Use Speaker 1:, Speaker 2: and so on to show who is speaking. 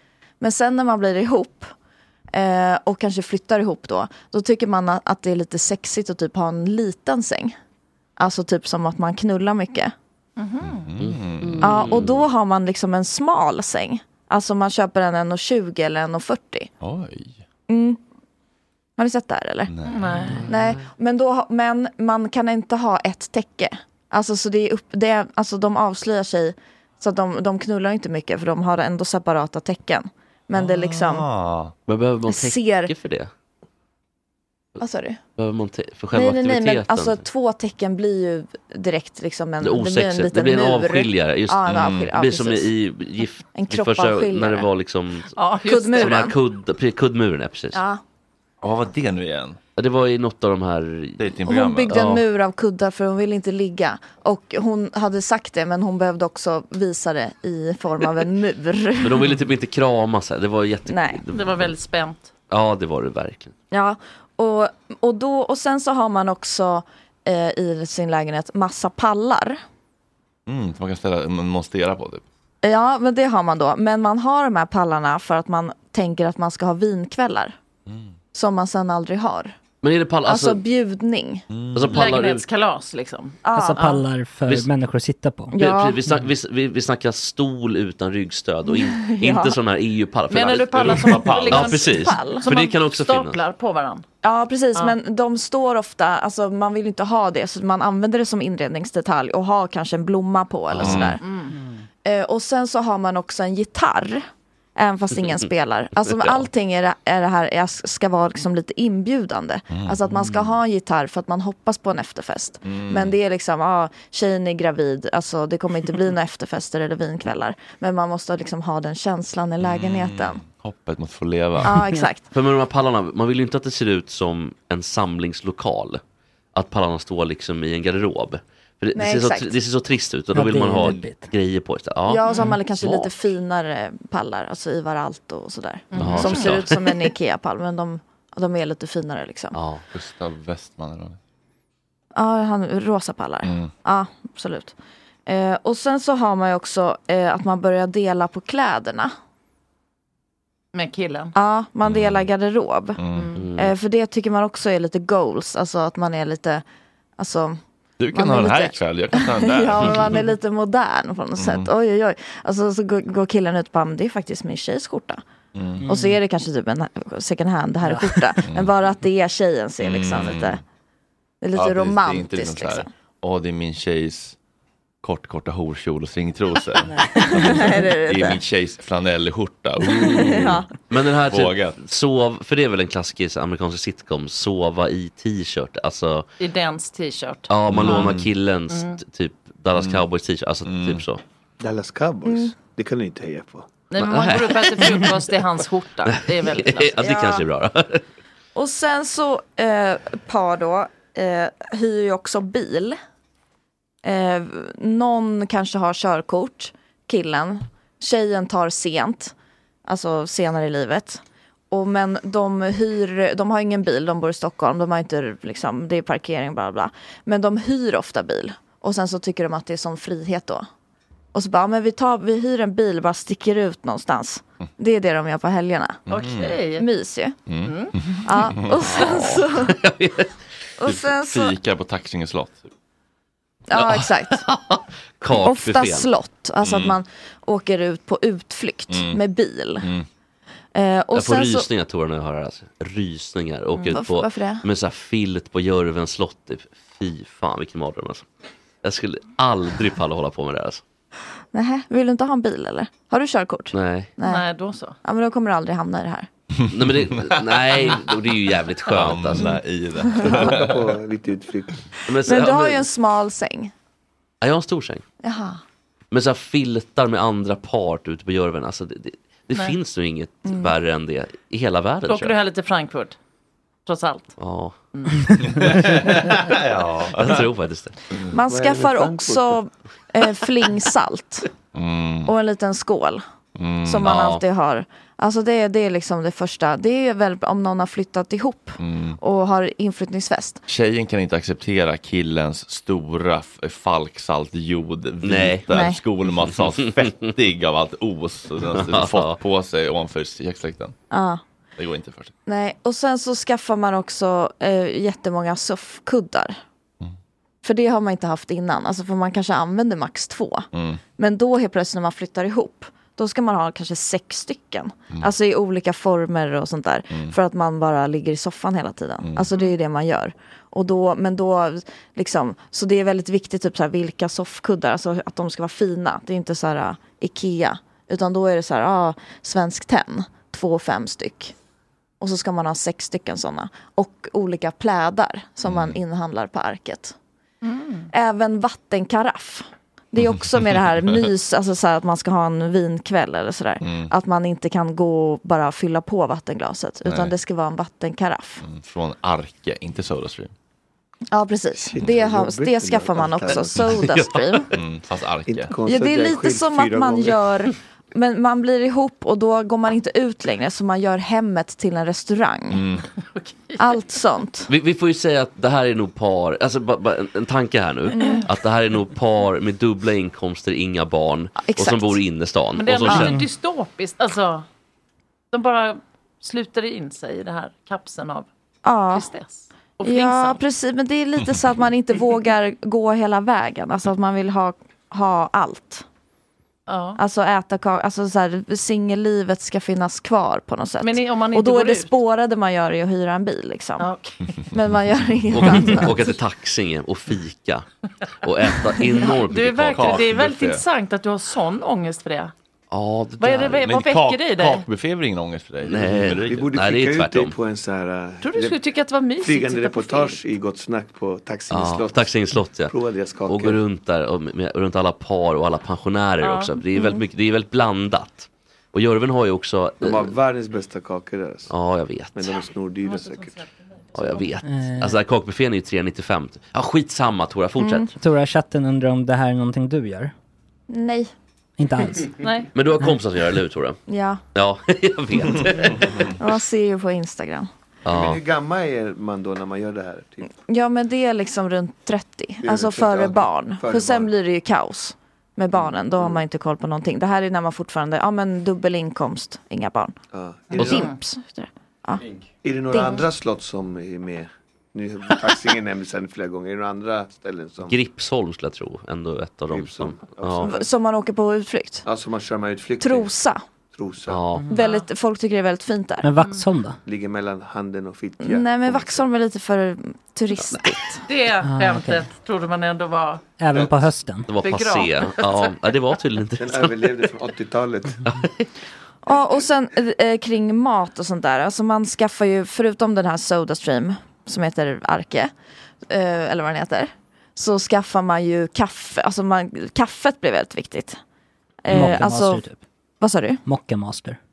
Speaker 1: Men sen när man blir ihop eh, och kanske flyttar ihop då, då tycker man att, att det är lite sexigt att typ ha en liten säng. Alltså typ som att man knullar mycket.
Speaker 2: Mm-hmm.
Speaker 1: Ja, och då har man liksom en smal säng. Alltså man köper en 1,20 eller 1,40.
Speaker 3: Oj.
Speaker 1: Mm. Har ni sett det här eller?
Speaker 4: Nej.
Speaker 1: Nej, men, då, ha- men man kan inte ha ett täcke. Alltså, så det är upp, det är, alltså de avslöjar sig, så att de, de knullar inte mycket för de har ändå separata tecken. Men det är liksom,
Speaker 5: Ah. Men behöver man täcke
Speaker 1: Ser-
Speaker 5: för det?
Speaker 1: vad sa du?
Speaker 5: Behöver man te- för själva
Speaker 1: Nej, nej, nej,
Speaker 5: aktiviteten?
Speaker 1: men alltså två tecken blir ju direkt liksom en,
Speaker 5: det är osexigt. Det blir en,
Speaker 1: mur.
Speaker 5: avskiljare. Just,
Speaker 1: ja, en
Speaker 5: Mm.
Speaker 1: avskilj- ja,
Speaker 5: det blir som
Speaker 1: precis.
Speaker 5: i gift,
Speaker 1: En
Speaker 5: vid första-
Speaker 1: kroppavskiljare.
Speaker 5: När det var liksom...
Speaker 1: Ja, just
Speaker 5: sådana
Speaker 1: Kuddmuren.
Speaker 5: här Kudd, pre- kuddmuren, ja precis.
Speaker 1: Ja.
Speaker 5: Ja, vad var det nu igen? Det var i något av de här...
Speaker 1: Hon byggde en mur av kuddar för hon ville inte ligga. Och hon hade sagt det men hon behövde också visa det i form av en mur.
Speaker 5: Men de ville typ inte kramas. här. Det var jätte...
Speaker 1: Nej.
Speaker 4: Det var väldigt spänt.
Speaker 5: Ja, det var det verkligen.
Speaker 1: Ja, och, och, då, och sen så har man också eh, i sin lägenhet massa pallar.
Speaker 3: Mm, som man kan ställa en monstera på typ.
Speaker 1: Ja, men det har man då. Men man har de här pallarna för att man tänker att man ska ha vinkvällar. Som man sen aldrig har.
Speaker 5: Mm. Men är det pall...
Speaker 1: Alltså,
Speaker 5: Alltså,
Speaker 1: bjudning.
Speaker 5: Alltså pallar ut-
Speaker 4: Lägenhetskalas liksom.
Speaker 6: Alltså pallar för
Speaker 5: Visst-
Speaker 6: människor att sitta på.
Speaker 5: vi, vi, snack, vi, vi, vi snackar stol utan ryggstöd och in,
Speaker 4: Ja.
Speaker 5: inte sådana här EU-pallar. För
Speaker 4: Menar
Speaker 5: det-
Speaker 4: du pallar som
Speaker 5: Europapall.
Speaker 4: liksom
Speaker 5: Ja, precis.
Speaker 1: pall?
Speaker 5: För det kan också finnas.
Speaker 4: staplar på varandra.
Speaker 1: Ja, precis.
Speaker 4: Ja.
Speaker 1: Men de står ofta, alltså man vill ju inte ha det. Så man använder det som inredningsdetalj och har kanske en blomma på eller
Speaker 4: Mm.
Speaker 1: sådär. Eh, och sen så har man också en gitarr. Även fast ingen spelar. Alltså med
Speaker 4: Ja.
Speaker 1: allting är det, är det här jag ska vara liksom lite inbjudande. Alltså att man ska ha en gitarr för att man hoppas på en efterfest.
Speaker 4: Mm.
Speaker 1: Men det är liksom, ja, tjejen är gravid, alltså det kommer inte bli några efterfester eller vinkvällar. Men man måste liksom ha den känslan i
Speaker 4: Mm.
Speaker 1: lägenheten.
Speaker 5: Hoppet mot att få leva.
Speaker 1: Ja, exakt.
Speaker 5: För med de här pallarna, man vill ju inte att det ser ut som en samlingslokal. Att pallarna står liksom i en garderob. För det,
Speaker 1: Nej,
Speaker 5: det, ser så,
Speaker 1: exakt.
Speaker 5: det ser så trist ut och då
Speaker 6: Ja,
Speaker 5: vill
Speaker 6: det
Speaker 5: man
Speaker 6: är
Speaker 5: ha
Speaker 6: väldigt.
Speaker 5: grejer på Mm. istället.
Speaker 1: Ja, och så har man kanske
Speaker 3: Mm.
Speaker 5: Smart.
Speaker 1: lite finare pallar, alltså Ivar Alto och sådär.
Speaker 5: Mm. Jaha,
Speaker 1: som ser
Speaker 5: såklart.
Speaker 1: ut som en Ikea-pall, men de, de är lite finare liksom. Ja,
Speaker 5: Ja.
Speaker 3: Gustav Westman eller vad det
Speaker 1: han, rosa pallar.
Speaker 3: Mm.
Speaker 1: Ja, absolut. Eh, och sen så har man ju också eh, att man börjar dela på kläderna.
Speaker 4: Med killen.
Speaker 1: Ja, man delar garderob.
Speaker 4: Mm.
Speaker 1: Eh, för det tycker man också är lite goals, alltså att man är lite, alltså
Speaker 3: Du kan
Speaker 1: Man
Speaker 3: ha
Speaker 1: är
Speaker 3: den här
Speaker 1: lite-
Speaker 3: ikväll, jag kan ha den där.
Speaker 1: ja, men man är lite modern på något
Speaker 3: Mm.
Speaker 1: sätt. Oj, oj, oj. Alltså så går- går killen ut och bara, "Men det är faktiskt min tjejs skjorta.
Speaker 3: Mm.
Speaker 1: Och så är det kanske typ en second hand, det här är skjorta. Men bara att det är tjejens är liksom
Speaker 3: Mm.
Speaker 1: lite, det är lite
Speaker 3: precis,
Speaker 1: romantiskt.
Speaker 3: Det är inte
Speaker 1: liksom.
Speaker 3: liksom så här, åh det är min tjejs kort, korta horkjol och stringtrosor.
Speaker 1: Nej, det är det
Speaker 3: det är
Speaker 1: inte.
Speaker 3: min tjejs flanellskjorta.
Speaker 1: liksom. Ja.
Speaker 5: Men den här
Speaker 3: Vågat.
Speaker 5: typ, sov, för det är väl en klassisk amerikansk sitcom, sova i t-shirt. Alltså,
Speaker 4: I dens t-shirt.
Speaker 5: ja man lånar
Speaker 4: Mm.
Speaker 5: killens
Speaker 4: Mm.
Speaker 5: t- typ Dallas Cowboys t-shirt, alltså typ så.
Speaker 7: Dallas Cowboys?
Speaker 4: Mm.
Speaker 1: Mm.
Speaker 7: Det kan du inte heja på.
Speaker 4: Nej, men man
Speaker 7: Mm.
Speaker 4: går upp och äter frukost i hans skjorta. Det är väldigt klassiskt.
Speaker 5: Ja, det kanske är bra då.
Speaker 1: Och sen så, eh, par då, eh, hyr ju också bil. Eh, någon kanske har körkort, killen. Tjejen tar sent, alltså senare i livet. Och, men de, hyr, de har ingen bil, de bor i Stockholm, de har inte, liksom, det är parkering, bla bla. Men de hyr ofta bil. Och sen så tycker de att det är sån frihet då. Och så bara, men vi, tar, vi hyr en bil och bara sticker ut någonstans. Det är det de gör på helgerna.
Speaker 4: Okej.
Speaker 1: Mys ju.
Speaker 3: Mm.
Speaker 1: Mm. Ja, och sen så... och
Speaker 3: Typ
Speaker 1: sen så
Speaker 3: Fika på Taxinge slott.
Speaker 1: ja, exakt. Ofta slott, alltså att
Speaker 3: Mm.
Speaker 1: man åker ut på utflykt
Speaker 5: Mm.
Speaker 1: med bil.
Speaker 5: Mm.
Speaker 1: Eh, och
Speaker 5: jag får
Speaker 1: sen så,
Speaker 5: rysningar Tore när jag hör det här. Alltså. Rysningar. Åker
Speaker 1: Mm.
Speaker 5: ut
Speaker 1: Varför-
Speaker 5: på,
Speaker 1: varför det?
Speaker 5: Med så här filt på Jörvens slott. Typ. Fy fan vilken mardröm alltså. Jag skulle aldrig palla hålla på med det här alltså.
Speaker 1: Nej, vill du inte ha en bil eller? Har du körkort?
Speaker 5: Nej.
Speaker 1: Nej.
Speaker 4: Nej, då så.
Speaker 1: Ja, men då kommer du aldrig hamna i det här.
Speaker 5: Nej, men det, nej, och det är ju jävligt skönt. Alltså.
Speaker 3: i det.
Speaker 5: på
Speaker 7: lite utflykt.
Speaker 5: Men, så,
Speaker 1: Men du
Speaker 5: ja,
Speaker 1: har
Speaker 5: men,
Speaker 1: ju en smal säng.
Speaker 5: ja, jag har en stor säng.
Speaker 1: Jaha.
Speaker 5: Men så här, filtar med andra part ute på Jörven. Alltså, det det, det
Speaker 4: Nej.
Speaker 5: finns nog inget
Speaker 4: Mm.
Speaker 5: värre än det i hela världen.
Speaker 4: Då
Speaker 5: tror
Speaker 4: åker
Speaker 5: jag.
Speaker 4: du hellre till Frankfurt. Trots allt.
Speaker 5: Ja.
Speaker 4: Mm.
Speaker 5: ja, jag tror faktiskt Mm. det.
Speaker 1: Man skaffar också eh, flingsalt och en liten skål som man
Speaker 5: Mm. ja.
Speaker 1: alltid har. Alltså det, är- det är liksom det första. Det är väl om någon har flyttat ihop
Speaker 3: Mm.
Speaker 1: och har inflyttningsfest.
Speaker 3: Tjejen kan inte acceptera killens stora f- falksaltjod,
Speaker 5: Nej.
Speaker 3: vita
Speaker 1: Nej.
Speaker 3: skolmatsals, fettig av allt os som den har fått på sig ovanför jacksläkten.
Speaker 1: Ja.
Speaker 3: Det går inte för sig.
Speaker 1: Nej, och sen så skaffar man också eh, jättemånga soffkuddar. För det har man inte haft innan, alltså för man kanske använder max
Speaker 8: Mm.
Speaker 1: två. Men då helt plötsligt när man flyttar ihop, då ska man ha kanske sex stycken. Alltså i olika former och sånt där. För att man bara ligger i soffan hela tiden. Alltså det är ju det man gör. Och då, men då, liksom, så det är väldigt viktigt typ så här, vilka soffkuddar, alltså att de ska vara fina. Det är inte så här äh, Ikea, utan då är det så här, ah, svensk tenn, två fem styck. Och så ska man ha sex stycken sådana. Och olika plädar som man inhandlar på arket. Även vattenkaraff. Det är också med det här mys, alltså så här att man ska ha en vinkväll eller sådär. Att man inte kan gå och bara fylla på vattenglaset. Utan
Speaker 3: Nej.
Speaker 1: det ska vara en vattenkaraff.
Speaker 3: Mm, Från Arke, inte Sodastream.
Speaker 1: Ja precis, det, har, det skaffar man också. Sodastream.
Speaker 3: Mm, fast Arke.
Speaker 1: Ja, det är lite som att man gör, men man blir ihop och då går man inte ut längre. Så man gör hemmet till en restaurang.
Speaker 5: Mm.
Speaker 1: Allt sånt.
Speaker 5: Vi, vi får ju säga att det här är nog par, alltså ba, ba, en, en tanke här nu,
Speaker 1: Mm.
Speaker 5: att det här är nog par med dubbla inkomster, inga barn och som
Speaker 4: exakt.
Speaker 5: bor i innerstan.
Speaker 4: Men det är
Speaker 5: och som
Speaker 4: ändå lite
Speaker 5: känner-
Speaker 4: dystopiskt. Alltså, de bara sluter in sig i den här kapseln av
Speaker 1: Ja.
Speaker 4: tristess. Och Mm.
Speaker 1: Ja, precis. Men det är lite så att man inte vågar gå hela vägen. Alltså att man vill ha, ha allt.
Speaker 4: Ja.
Speaker 1: Alltså äta kaka, alltså så här, singellivet ska finnas kvar på något sätt.
Speaker 4: Men i- om man
Speaker 1: och
Speaker 4: inte
Speaker 1: då
Speaker 4: går
Speaker 1: är det
Speaker 4: ut?
Speaker 1: spårade man gör i att hyra en bil liksom. Men man gör inget annat.
Speaker 5: Åka, åka till Taxinge och fika och äta enormt
Speaker 4: Du är
Speaker 5: mycket
Speaker 4: verkligen, det är väldigt
Speaker 5: Kakbuffé.
Speaker 4: intressant att du har sån ångest för det.
Speaker 5: Ja, det
Speaker 4: Vad är det-
Speaker 5: där.
Speaker 4: vad Men väcker kak- det i dig?
Speaker 3: Kakbuffé är väl ingen ångest för dig?
Speaker 5: Nej,
Speaker 7: Vi borde
Speaker 5: nej, det är
Speaker 7: skicka ut dig
Speaker 5: tvärtom.
Speaker 7: på en så här... eh,
Speaker 4: Tror du skulle tycka att det var mysigt? att
Speaker 7: Flygande
Speaker 4: titta på
Speaker 7: reportage i Gott Snack på Taxinge
Speaker 5: Ja,
Speaker 7: slott.
Speaker 5: Taxinge slott ja.
Speaker 7: Prova deras kakor.
Speaker 5: Och gå runt där, och med, med, runt alla par och alla pensionärer
Speaker 7: Ja.
Speaker 5: också. Det är,
Speaker 7: Mm.
Speaker 5: väldigt mycket, det är väldigt blandat. Och Jörven har ju också... eh,
Speaker 7: De har världens bästa kakor där. Alltså.
Speaker 5: Ja, jag vet.
Speaker 7: Men de är snordyra säkert.
Speaker 5: Ja, jag vet.
Speaker 6: Eh.
Speaker 5: Alltså, den här kakbuffén är ju 3,95. Ja, skitsamma Tora, fortsätt.
Speaker 4: Mm.
Speaker 6: Tora, chatten undrar om det här är någonting du gör?
Speaker 1: Nej.
Speaker 6: Inte alls.
Speaker 1: Nej.
Speaker 5: Men du har kompisar som gör det, eller hur Tora?
Speaker 1: Ja,
Speaker 5: Ja, jag vet.
Speaker 4: Mm.
Speaker 1: man ser ju på Instagram.
Speaker 7: Men hur gammal är man då när man gör det här? Typ?
Speaker 1: Ja, men det är liksom runt 30.
Speaker 7: runt
Speaker 1: Alltså
Speaker 7: 30,
Speaker 1: före
Speaker 7: ja.
Speaker 1: barn.
Speaker 7: liksom Före
Speaker 1: För sen
Speaker 7: barn.
Speaker 1: blir det ju kaos med barnen. Då har man ju inte koll på någonting. Det här är när man fortfarande, ja men dubbel inkomst, inga barn.
Speaker 7: Ja.
Speaker 1: Och Vimps. heter det. Ja.
Speaker 7: Är det några
Speaker 1: Ding.
Speaker 7: andra slott som är med? Nu Taxingen nämndes här flera gånger. Är det några andra ställen som...
Speaker 5: Gripsholm skulle jag tro, ändå ett av dem som... Ja.
Speaker 1: V- Som man åker på utflykt.
Speaker 7: Ja, som man kör med utflykt.
Speaker 1: Trosa.
Speaker 7: Trosa.
Speaker 1: Väldigt, folk tycker det är väldigt fint där.
Speaker 6: Men Vaxholm då?
Speaker 7: Ligger mellan handen och Fittja.
Speaker 5: Mm.
Speaker 1: Nej men Vaxholm är lite för turistigt.
Speaker 4: Det
Speaker 6: Ah,
Speaker 4: skämtet
Speaker 6: okej.
Speaker 4: trodde man ändå var...
Speaker 6: Även på hösten?
Speaker 5: Det var passé.
Speaker 4: Begravt.
Speaker 5: Ja, ja, det var tydligen inte
Speaker 7: Den överlevde från 80-talet.
Speaker 1: Ja, och sen eh, kring mat och sånt där. Alltså man skaffar ju, förutom den här Sodastream som heter Arke, eh, eller vad den heter, så skaffar man ju kaffe. Alltså man, kaffet blir väldigt viktigt. Eh, alltså,
Speaker 6: Mockamaster typ.
Speaker 1: Vad sa du?
Speaker 6: Mockamaster.